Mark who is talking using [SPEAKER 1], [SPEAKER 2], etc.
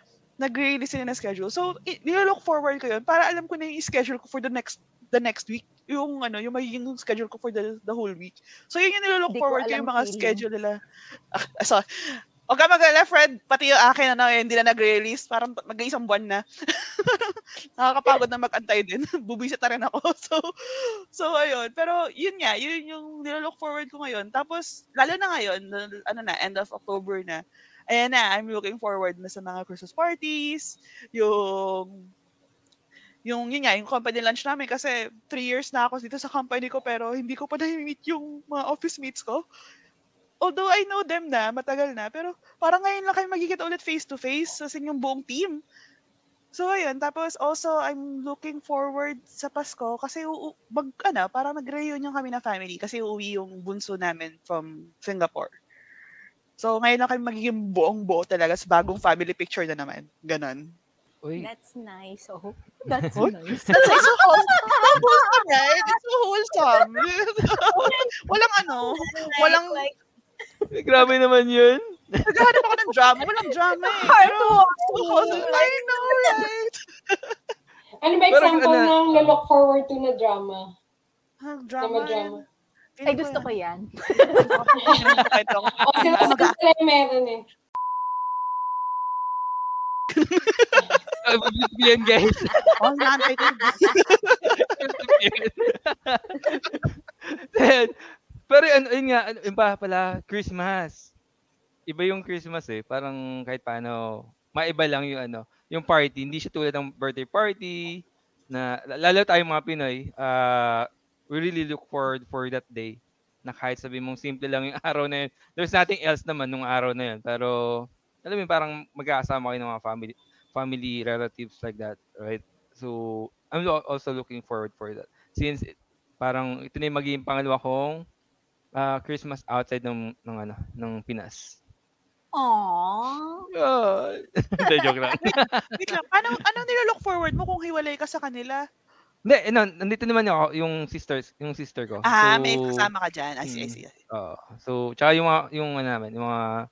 [SPEAKER 1] Nag-release sila ng schedule. So, i- nilolook forward ko yun para alam ko na yung schedule ko for the next the next week. Yung ano, yung magiging schedule ko for the, the whole week. So, yun yung nilolook
[SPEAKER 2] Hindi ko
[SPEAKER 1] forward ko,
[SPEAKER 2] alam
[SPEAKER 1] yung mga
[SPEAKER 2] feeling.
[SPEAKER 1] schedule nila. Ah, so, huwag ka mag-alala, Fred. Pati yung akin, ano, eh, hindi na nag-release. Parang mag-isang buwan na. Nakakapagod na mag-antay din. Bubisit na rin ako. So, so ayun. Pero yun nga, yun yung nilolook forward ko ngayon. Tapos, lalo na ngayon, l- ano na, end of October na. Ayan na, I'm looking forward na sa mga Christmas parties, yung yung yun nga, yung company lunch namin kasi three years na ako dito sa company ko pero hindi ko pa na-meet yung mga office mates ko. although I know them na, matagal na, pero parang ngayon lang kayo magkikita ulit face to face sa inyong buong team. So ayun, tapos also I'm looking forward sa Pasko kasi uu- mag, ano, parang nag-reunion kami na family kasi uuwi yung bunso namin from Singapore. So ngayon lang kami magiging buong buo talaga sa bagong family picture na naman. Ganon.
[SPEAKER 3] Uy,
[SPEAKER 2] That's nice. Oh, that's
[SPEAKER 1] What?
[SPEAKER 2] nice.
[SPEAKER 1] That's like so wholesome, so wholesome right? It's so wholesome. walang ano, walang,
[SPEAKER 2] like,
[SPEAKER 3] grabe naman yun.
[SPEAKER 1] naghahanap ako ng drama. Walang drama eh. Pero, so wholesome. I know, right?
[SPEAKER 4] Ano ba
[SPEAKER 3] Pero,
[SPEAKER 4] example
[SPEAKER 3] ano-
[SPEAKER 4] ng look forward to na drama?
[SPEAKER 1] Ang
[SPEAKER 4] Drama,
[SPEAKER 1] drama.
[SPEAKER 4] drama.
[SPEAKER 2] ay, gusto ko yan.
[SPEAKER 1] Ito.
[SPEAKER 4] O, sila sa sila yung meron eh.
[SPEAKER 3] Ah, Blip yan, guys.
[SPEAKER 1] Oh, nanay ko.
[SPEAKER 3] Blip yan. Then, Pero ano, yun nga, ano, yun pa pala, Christmas. Iba yung Christmas eh. Parang kahit paano, maiba lang yung ano, yung party. Hindi siya tulad ng birthday party na lalo tayong mga Pinoy, ah, we really look forward for that day na kahit sabi mong simple lang yung araw na yun. There's nothing else naman nung araw na yun. Pero, alam mo, yun, parang magkakasama kayo ng mga family, family relatives like that, right? So, I'm lo- also looking forward for that. Since, it- parang ito na yung magiging pangalawa kong ah, Christmas outside ng, ng, ano, ng Pinas.
[SPEAKER 2] Aww.
[SPEAKER 3] Hindi, joke lang.
[SPEAKER 1] Wait lang, paano, ano nilalook forward mo kung hiwalay ka sa kanila?
[SPEAKER 3] Hindi, ano, nandito naman ako, yung sisters, yung sister ko.
[SPEAKER 1] Ah,
[SPEAKER 3] So,
[SPEAKER 1] may kasama ka dyan. I see, I
[SPEAKER 3] Mm.
[SPEAKER 1] see. I see.
[SPEAKER 3] Oo. so, tsaka yung mga, yung ano namin, yung mga